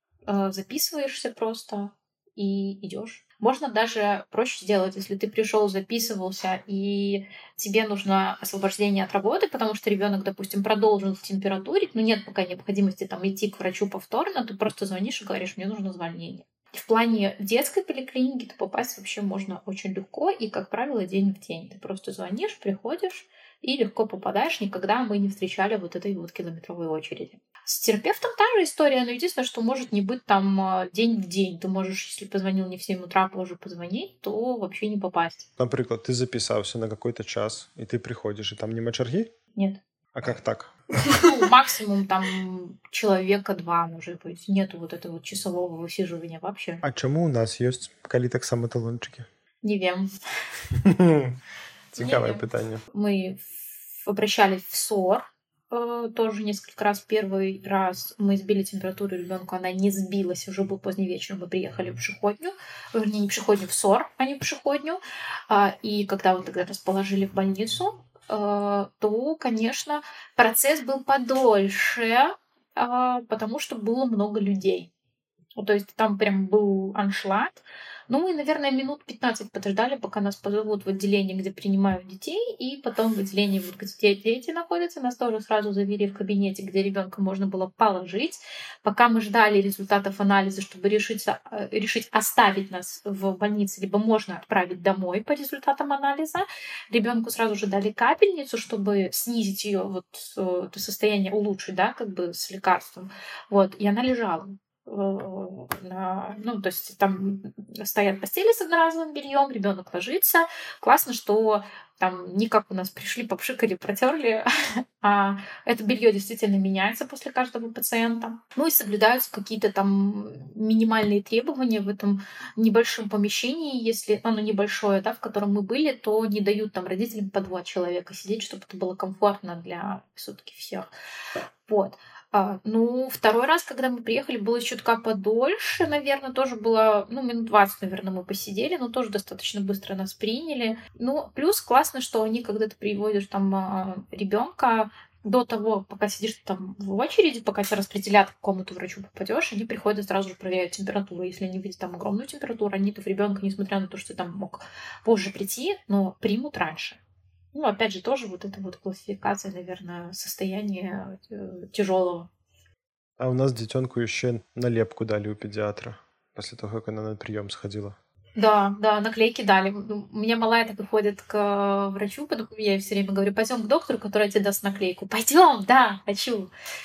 записываешься просто и идешь. Можно даже проще сделать, если ты пришел, записывался, и тебе нужно освобождение от работы, потому что ребенок, допустим, продолжил температурить, но нет пока необходимости там идти к врачу повторно, ты просто звонишь и говоришь, мне нужно звольнение. В плане детской поликлиники то попасть вообще можно очень легко и, как правило, день в день. Ты просто звонишь, приходишь, и легко попадаешь. Никогда мы не встречали вот этой вот километровой очереди. С терапевтом та же история, но единственное, что может не быть там а, день в день. Ты можешь, если позвонил не в 7 утра, позже позвонить, то вообще не попасть. Например, ты записался на какой-то час, и ты приходишь, и там не мочерги? Нет. А как так? Ну, максимум там человека два, может быть. Нету вот этого часового высиживания вообще. А чему у нас есть калі таксама талончыкі? Не вем. Цікавае пытанне. Мы обращались в СОР, э, тоже несколько раз. Первый раз мы сбили температуру ребенку, она не сбилась, уже был поздний вечер, мы приехали в пешеходню, вернее, не пешеходню, в СОР, а не в пешеходню. А, и когда вот тогда расположили в больницу, э, то, конечно, процесс был подольше, а, потому что было много людей. То есть там прям был аншлаг, ну, мы, наверное, минут 15 подождали, пока нас позовут в отделение, где принимают детей, и потом в отделении, вот, где дети находятся, нас тоже сразу завели в кабинете, где ребенка можно было положить. Пока мы ждали результатов анализа, чтобы решиться, э, решить оставить нас в больнице, либо можно отправить домой по результатам анализа, ребенку сразу же дали капельницу, чтобы снизить ее вот э, состояние, улучшить, да, как бы с лекарством. Вот, и она лежала. На, ну, то есть там стоят постели с одноразовым бельем, ребенок ложится. Классно, что там не как у нас пришли, попшикали, протерли, а это белье действительно меняется после каждого пациента. Ну и соблюдаются какие-то там минимальные требования в этом небольшом помещении, если оно небольшое, да, в котором мы были, то не дают там родителям по два человека сидеть, чтобы это было комфортно для все-таки всех. Вот. А, ну, второй раз, когда мы приехали, было чутка подольше, наверное, тоже было, ну, минут 20, наверное, мы посидели, но тоже достаточно быстро нас приняли. Ну, плюс классно, что они, когда ты приводишь там а, ребенка, до того, пока сидишь там в очереди, пока тебя распределят, к какому-то врачу попадешь, они приходят сразу же проверяют температуру. Если они видят там огромную температуру, они-то в ребенка, несмотря на то, что ты там мог позже прийти, но примут раньше. Ну, опять же, тоже вот эта вот классификация, наверное, состояния э, тяжелого. А у нас детенку еще налепку дали у педиатра после того, как она на прием сходила. Да, да, наклейки дали. У меня малая так и ходит к врачу, потому я ей все время говорю, пойдем к доктору, который тебе даст наклейку. Пойдем, да, хочу.